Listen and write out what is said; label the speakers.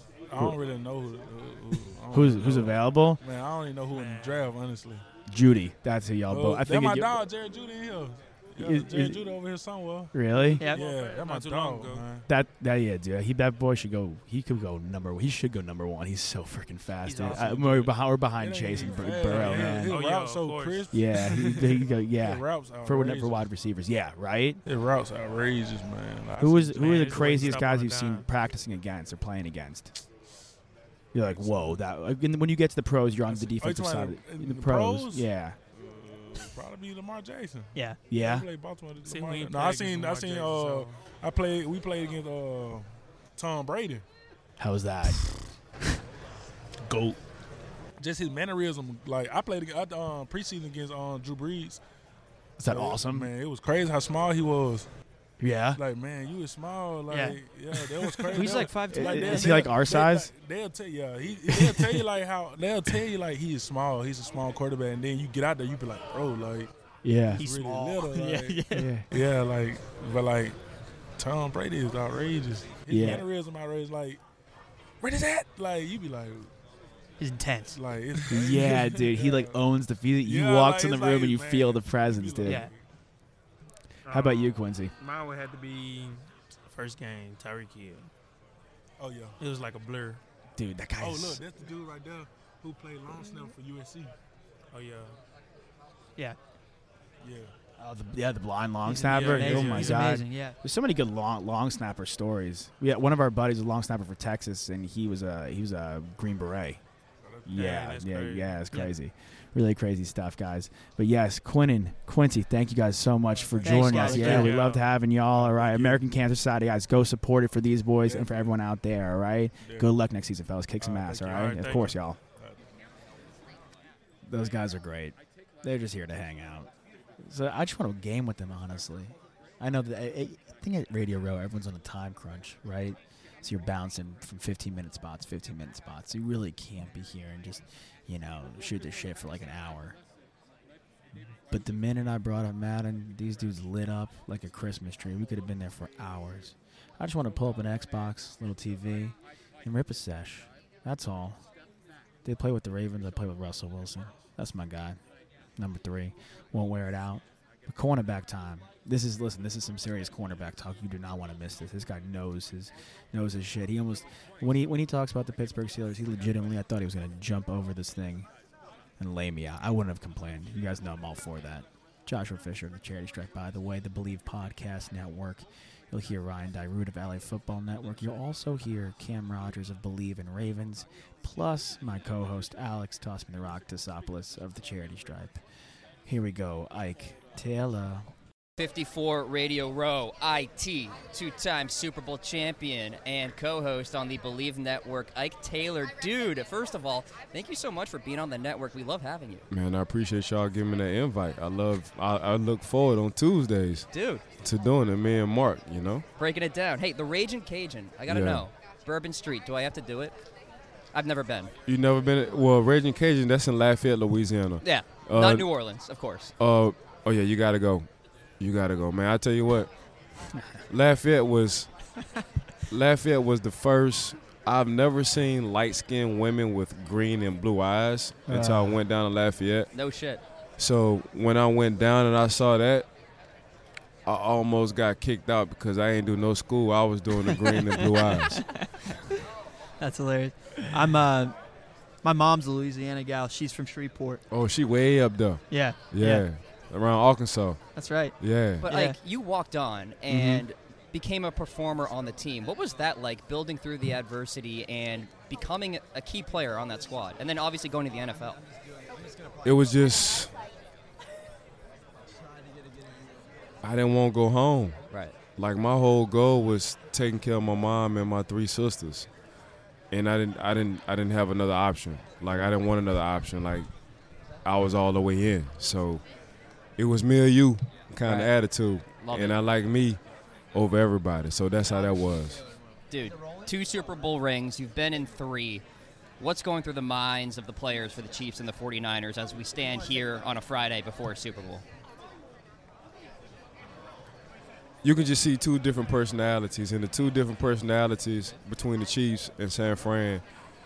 Speaker 1: I
Speaker 2: Who-
Speaker 1: don't really know who. who, who I don't
Speaker 2: Who's
Speaker 1: really
Speaker 2: who's
Speaker 1: know.
Speaker 2: available?
Speaker 1: Man, I don't even know who in the
Speaker 3: Man.
Speaker 1: draft, honestly.
Speaker 2: Judy. That's who y'all
Speaker 1: Oh,
Speaker 2: both. I
Speaker 1: that
Speaker 2: think.
Speaker 1: my
Speaker 2: it-
Speaker 1: dog, Jared Judy in here. Yeah,
Speaker 2: Is-
Speaker 1: Jared
Speaker 2: is-
Speaker 1: Judy over here somewhere.
Speaker 2: Really?
Speaker 4: Yeah.
Speaker 1: Yeah, that my
Speaker 3: Not too long
Speaker 1: dog,
Speaker 3: ago.
Speaker 1: man.
Speaker 2: That that yeah, dude. He that boy should go. He could go number. He should go number one. He's so freaking fast,
Speaker 4: He's
Speaker 2: dude.
Speaker 4: awesome,
Speaker 2: I, we're behind, we're behind
Speaker 1: It ain't
Speaker 2: Chase and
Speaker 1: even
Speaker 2: Bur-
Speaker 1: fair.
Speaker 2: Burrow,
Speaker 1: Yeah,
Speaker 2: man.
Speaker 1: His
Speaker 3: Oh, yeah,
Speaker 1: routes
Speaker 3: of
Speaker 1: so
Speaker 3: course.
Speaker 1: crisp.
Speaker 2: Yeah, he, he go, yeah.
Speaker 1: His routes
Speaker 2: For when-
Speaker 1: outrageous.
Speaker 2: for wide receivers, yeah, right.
Speaker 1: His routes outrageous, man. Like, I
Speaker 2: Who
Speaker 1: see-
Speaker 2: was who
Speaker 3: man,
Speaker 2: are the
Speaker 3: it's like
Speaker 2: craziest
Speaker 3: stop
Speaker 2: guys
Speaker 3: on a
Speaker 2: you've seen
Speaker 3: dime.
Speaker 2: practicing against or playing against? You're like, whoa, that. like, and when you get to the pros, you're on
Speaker 1: That's-
Speaker 2: the
Speaker 1: are oh, you
Speaker 2: defensive
Speaker 1: talking
Speaker 2: side.
Speaker 1: about
Speaker 2: of
Speaker 1: in-
Speaker 2: it.
Speaker 1: in
Speaker 2: the
Speaker 1: the
Speaker 2: pros,
Speaker 1: pros?
Speaker 2: yeah,
Speaker 1: Uh, probably Lamar Jackson.
Speaker 4: Yeah.
Speaker 2: yeah.
Speaker 1: He played Baltimore. Did
Speaker 3: See,
Speaker 1: Lamar-
Speaker 3: we ain't
Speaker 1: no,
Speaker 3: played
Speaker 1: I
Speaker 3: against
Speaker 1: seen. I
Speaker 3: Lamar
Speaker 1: seen.
Speaker 3: Jackson,
Speaker 1: Uh,
Speaker 3: so-
Speaker 1: I played. We played against uh, Tom Brady.
Speaker 2: How's that?
Speaker 1: Goat. Just his mannerism. Like I played. ag- I, um, preseason against um, Drew Brees.
Speaker 2: Is that awesome?
Speaker 1: Man, it was crazy how small he was.
Speaker 2: Yeah.
Speaker 1: Like, man, you was small. Like,
Speaker 4: Yeah.
Speaker 1: yeah, that was crazy.
Speaker 4: He's
Speaker 1: That
Speaker 4: like
Speaker 1: was-
Speaker 4: five
Speaker 2: Is-
Speaker 4: ten.
Speaker 1: they'll-
Speaker 2: is he like our
Speaker 1: they'll-
Speaker 2: size?
Speaker 1: They'll tell you. Yeah, he, they'll tell you like how they'll tell you like he is small. He's a small quarterback, and then you get out there, you be like, bro, like
Speaker 2: Yeah.
Speaker 4: He's
Speaker 1: really
Speaker 4: small.
Speaker 1: little,
Speaker 4: yeah,
Speaker 1: like-
Speaker 4: yeah.
Speaker 2: Yeah.
Speaker 1: yeah, like but like Tom Brady is outrageous. His
Speaker 2: Yeah.
Speaker 1: mannerism outrageous. Like, where is that? Like you be like,
Speaker 4: He's intense.
Speaker 1: like it's
Speaker 2: Yeah, dude. He like
Speaker 1: Yeah.
Speaker 2: owns the feeling. You
Speaker 1: Yeah,
Speaker 2: walks
Speaker 1: like,
Speaker 2: in the
Speaker 1: it's
Speaker 2: room
Speaker 1: like,
Speaker 2: and you
Speaker 1: man,
Speaker 2: feel the
Speaker 1: You
Speaker 2: presence,
Speaker 1: be
Speaker 2: dude.
Speaker 1: like- oh,
Speaker 4: Yeah.
Speaker 2: How about you,
Speaker 3: Um,
Speaker 2: Quincy?
Speaker 3: Mine would have to be first game, Tyreek Hill.
Speaker 1: Oh yeah.
Speaker 3: It was like a blur.
Speaker 2: Dude, that guy
Speaker 1: Oh look,
Speaker 2: is.
Speaker 1: that's the dude right there who played long snap for USC.
Speaker 3: Oh yeah.
Speaker 1: Yeah.
Speaker 2: Oh, the, yeah, the blind long
Speaker 4: He's
Speaker 2: snapper.
Speaker 4: amazing.
Speaker 2: Oh my
Speaker 4: He's
Speaker 2: god.
Speaker 4: amazing. Yeah.
Speaker 2: There's so many good long long snapper stories. We had one of our buddies was a long snapper for Texas, and he was a he was a Green Beret. Yeah,
Speaker 3: that's
Speaker 2: yeah,
Speaker 3: crazy.
Speaker 2: yeah, it's
Speaker 4: Yeah.
Speaker 2: crazy, really crazy stuff, guys. But yes, Quinn and Quincy, thank you guys so much for
Speaker 4: Thanks,
Speaker 2: joining
Speaker 4: guys.
Speaker 2: us. Yeah,
Speaker 4: Thank
Speaker 2: we
Speaker 3: you.
Speaker 2: loved having y'all. All right, American Cancer Society, guys, go support it for these boys
Speaker 1: Yeah.
Speaker 2: and for everyone out there. All right,
Speaker 1: Yeah.
Speaker 2: good luck next season, fellas. Kick some
Speaker 1: All right,
Speaker 2: ass. All
Speaker 1: thank you.
Speaker 2: right,
Speaker 3: All right,
Speaker 2: of
Speaker 3: thank
Speaker 2: course,
Speaker 3: you.
Speaker 2: y'all. Those guys are great. They're just here to hang out. So I just want to game with them, honestly. I know that I, I think at Radio Row, everyone's on a time crunch, right? So you're bouncing from 15 minute spots, 15 minute spots. So you really can't be here and just, you know, shoot the shit for like an hour. But the minute I brought up Madden, these dudes lit up like a Christmas tree. We could have been there for hours. I just want to pull up an Xbox, little TV, and rip a sesh. That's all. They play with the Ravens. I play with Russell Wilson. That's my guy. Number three. Won't wear it out. But cornerback time. This is listen. This is some serious cornerback talk. You do not want to miss this. This guy knows his knows his shit. He almost when he when he talks about the Pittsburgh Steelers, he legitimately I thought he was gonna jump over this thing and lay me out. I wouldn't have complained. You guys know I'm all for that. Joshua Fisher of the Charity Strike, by the way, the Believe Podcast Network. You'll hear Ryan Dyrud of LA Football Network. You'll also hear Cam Rogers of Believe in Ravens plus my co-host Alex Toss Me the Rock Tosopoulos of the Charity Stripe. Here we go, Ike Taylor.
Speaker 5: 54 Radio Row, IT, two time Super Bowl champion and co host on the Believe Network, Ike Taylor. Dude, first of all, thank you so much for being on the network. We love having you.
Speaker 6: Man, I appreciate y'all giving me that invite. I love. I, I look forward on Tuesdays
Speaker 5: Dude,
Speaker 6: to doing it, me and Mark. You know.
Speaker 5: breaking it down. Hey, the Raging Cajun, I gotta
Speaker 6: Yeah.
Speaker 5: know. Bourbon Street, do I have to do it? I've never been.
Speaker 6: You never been well, Raging Cajun. That's in Lafayette, Louisiana.
Speaker 5: Yeah.
Speaker 6: Uh,
Speaker 5: Not New Orleans, of course.
Speaker 6: Uh, oh yeah, you gotta go. You gotta go, man. I tell you what, Lafayette was Lafayette was the first. I've never seen light skinned women with green and blue eyes until I
Speaker 2: Ah.
Speaker 6: went down to Lafayette.
Speaker 5: No shit.
Speaker 6: So when I went down and I saw that, I almost got kicked out because I ain't do no school. I was doing the green and blue eyes.
Speaker 4: That's hilarious. I'm uh, my mom's a Louisiana gal. She's from Shreveport.
Speaker 6: Oh, she way up there.
Speaker 4: Yeah.
Speaker 6: Yeah, around Arkansas.
Speaker 4: That's right.
Speaker 6: Yeah. Mm-hmm.
Speaker 5: But,
Speaker 4: Yeah.
Speaker 5: like, you walked on and became a performer on the team. What was that like, building through the adversity and becoming a key player on that squad? And then obviously going to the NFL.
Speaker 6: it was just I didn't want to go home.
Speaker 5: Right.
Speaker 6: Like my whole goal was taking care of my mom and my three sisters, and I didn't I didn't I didn't have another option. Like I didn't want another option. Like I was all the way in. So it was me or you kind
Speaker 5: Right.
Speaker 6: of attitude,
Speaker 5: Love
Speaker 6: and
Speaker 5: it.
Speaker 6: I like me over everybody. So that's how that was.
Speaker 5: Dude, two Super Bowl rings. You've been in three. What's going through the minds of the players for the Chiefs and the 49ers as we stand here on a Friday before a Super Bowl?
Speaker 6: you can just see two different personalities, and the two different personalities between the Chiefs and San Fran,